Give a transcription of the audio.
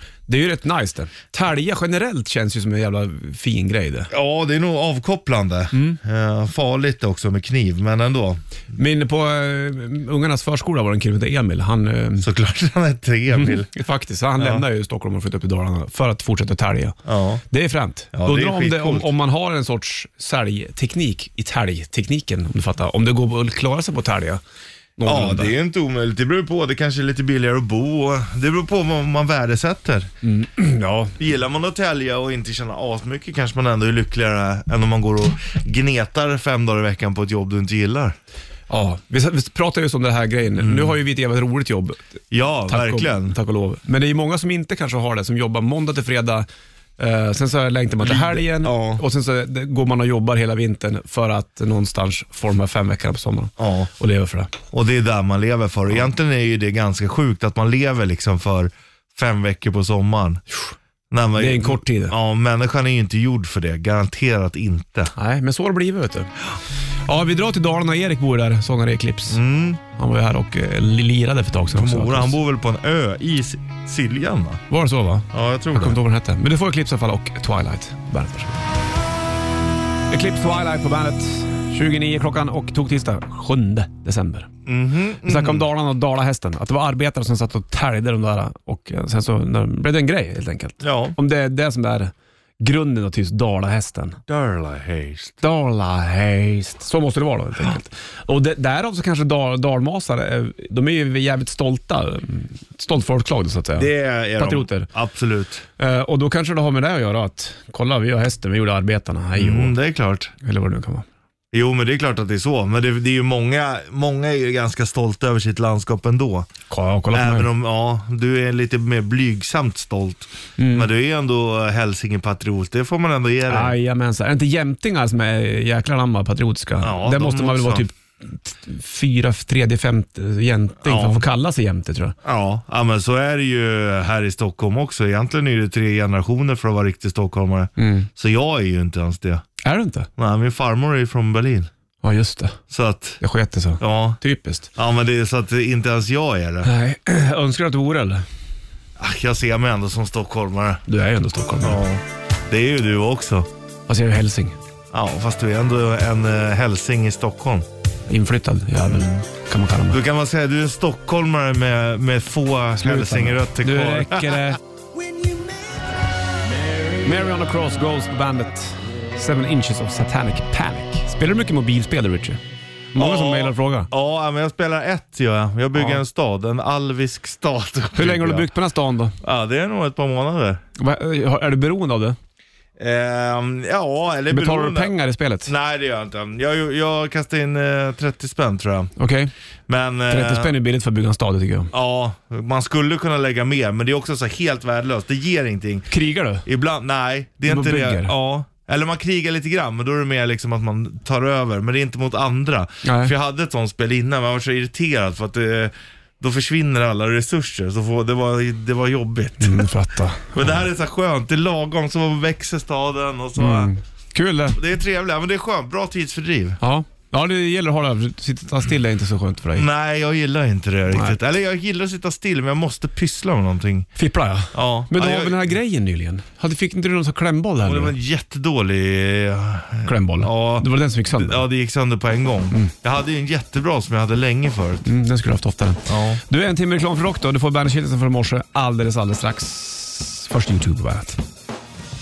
Det är ju rätt nice det. Tälja generellt känns ju som en jävla fin grej det. Ja, det är nog avkopplande. Eh, farligt också med kniv, men ändå. Men på eh, ungarnas förskola var det en kille som hette Emil. Han, eh, Såklart han är tre Emil. faktiskt, han lämnade ju Stockholm och flyttade upp till Dalarna för att fortsätta tälja. Ja. Det är fränt. Ja, det är Undrar om, det, om, skitcoolt. om man har en sorts säljteknik i täljtekniken, om du fattar. Om det går att klara sig på att tälja. Ja, någorlunda. det är inte omöjligt. Det beror på. Det kanske är lite billigare att bo. och Det beror på vad man värdesätter. ja. Gillar man att tälja och inte känna asmycket kanske man ändå är lyckligare än om man går och gnetar fem dagar i veckan på ett jobb du inte gillar. ja. Vi, vi pratar just om den här grejen. Mm. Nu har ju vi ett jävligt roligt jobb. Ja, Och, verkligen. tack och lov. Men det är ju många som inte kanske har det, som jobbar måndag till fredag. Eh, sen så längtar man till helgen ja. och sen så det- går man och jobbar hela vintern för att någonstans få de här fem veckorna på sommaren Ja. och leva för det. Och det är där man lever för. Egentligen är ju det ganska sjukt att man lever liksom för fem veckor på sommaren. När man, Det är en kort tid. Ja, människan är ju inte gjord för det. Garanterat inte. Nej, men så har det blivit vet du. Ja, vi drar till Dalarna. Erik bor där, sångare i Eclipse. Mm. Han var ju här och eh, lirade för ett tag sedan också. Mora, han bor väl på en ö i S- Siljan va? Var det så va? Ja, jag tror Jag kommer inte det. ihåg vad den hette. Men du får Eclipse i alla fall och Twilight på bandet. Varsågod. Eclipse Twilight på bandet. 29 klockan och tog tisdag 7 december. Vi snackade om Dalarna och Dalahästen. Att det var arbetare som satt och täljde de där och eh, sen så när- blev det en grej helt enkelt. Ja. Om det är det som är grunden till just Dalahästen. Darlahäst. Dalahäst. Så måste det vara då helt enkelt. Och det, därav så kanske dal, dalmasar, eh, de är ju jävligt stolta. mm, Stolt folklag så att säga. Det är Patrioter. de. Absolut. Eh, och då kanske det har med det att göra att kolla, vi har hästen, vi gjorde arbetarna, hej och Mm, det är klart. Eller vad det nu kan vara. Jo, men det är klart att det är så. Men det, det är ju många, många är ju ganska stolta över sitt landskap ändå. Kolla, kolla på Även mig. om, ja, du är lite mer blygsamt stolt. Men du är ändå hälsingepatriot, det får man ändå ge dig. Jajamensan. Är det inte jämtingar som är jäkla anamma patriotiska? Ja, Där de måste man väl också. vara typ t- fyra, tredje, femte jämting för Ja. att få kalla sig jämte tror jag. Ja, ja, men så är det ju här i Stockholm också. Egentligen är det tre generationer för att vara riktig stockholmare. Så jag är ju inte ens det. Är du inte? Nej, min farmor är ju från Berlin. Ja, just det. Så att, Jag sket det så. ja. Typiskt. Ja, men det är så att inte ens jag är det. Nej, önskar du att du vore eller? Ah, Jag ser mig ändå som stockholmare. Du är ju ändå stockholmare. Ja. Det är ju du också. Fast jag är ju hälsing. Ja, fast du är ändå en eh, hälsing i Stockholm. Inflyttad jävel, kan man kalla mig. Då kan man säga att du är en stockholmare med, med få hälsingrötter Nu kvar. räcker det. Mary on the Cross Goes på bandet. Seven Inches of Satanic Panic. Spelar du mycket mobilspel Richie? Många som mejlar och frågar. Ja, men jag spelar ett gör jag. Jag bygger en stad, en alvisk stad. Hur länge har du jag. byggt på den här stan då? Ja, det är nog ett par månader. Va- eh, Är du beroende av det? Ehm, ja, eller Betalar du beroende. pengar i spelet? Nej, det gör jag inte. Jag, jag kastade in eh, 30 spänn tror jag. Okej. Men, eh, 30 spänn är billigt för att bygga en stad tycker jag. Ja, man skulle kunna lägga mer, men det är också så här helt värdelöst. Det ger ingenting. Krigar du? Ibland, nej, det är Man inte det. bygger. Ja. Eller man krigar lite grann, men då är det mer liksom att man tar över. Men det är inte mot andra. Nej. För jag hade ett sånt spel innan, men jag var så irriterad för att det, då försvinner alla resurser. Så får, det, var, det var jobbigt. Mm, fatta. Men det här är så här skönt, det är lagom, så växer staden och så. Mm. Kul det. Det är trevligt, ja, men det är skönt. Bra tidsfördriv. Ja. Ja, det gäller att hålla... Sitta stilla är inte så skönt för dig. Nej, jag gillar inte det riktigt. Eller jag gillar att sitta still, men jag måste pyssla med någonting. Fippla ja. Ja. Men du ja, har jag- väl den här grejen nyligen? Hade, fick inte du någon sån klämboll här Och det var nu? en jättedålig... eh, Klämboll? Ja. Det var den som gick sönder? Ja, det gick sönder på en gång. Jag hade ju en jättebra som jag hade länge förut. Mm, den skulle du haft oftare. Ja. Du, en timme reklam för rock då. Du får bandet från morse alldeles, alldeles strax. Först YouTube på bandet.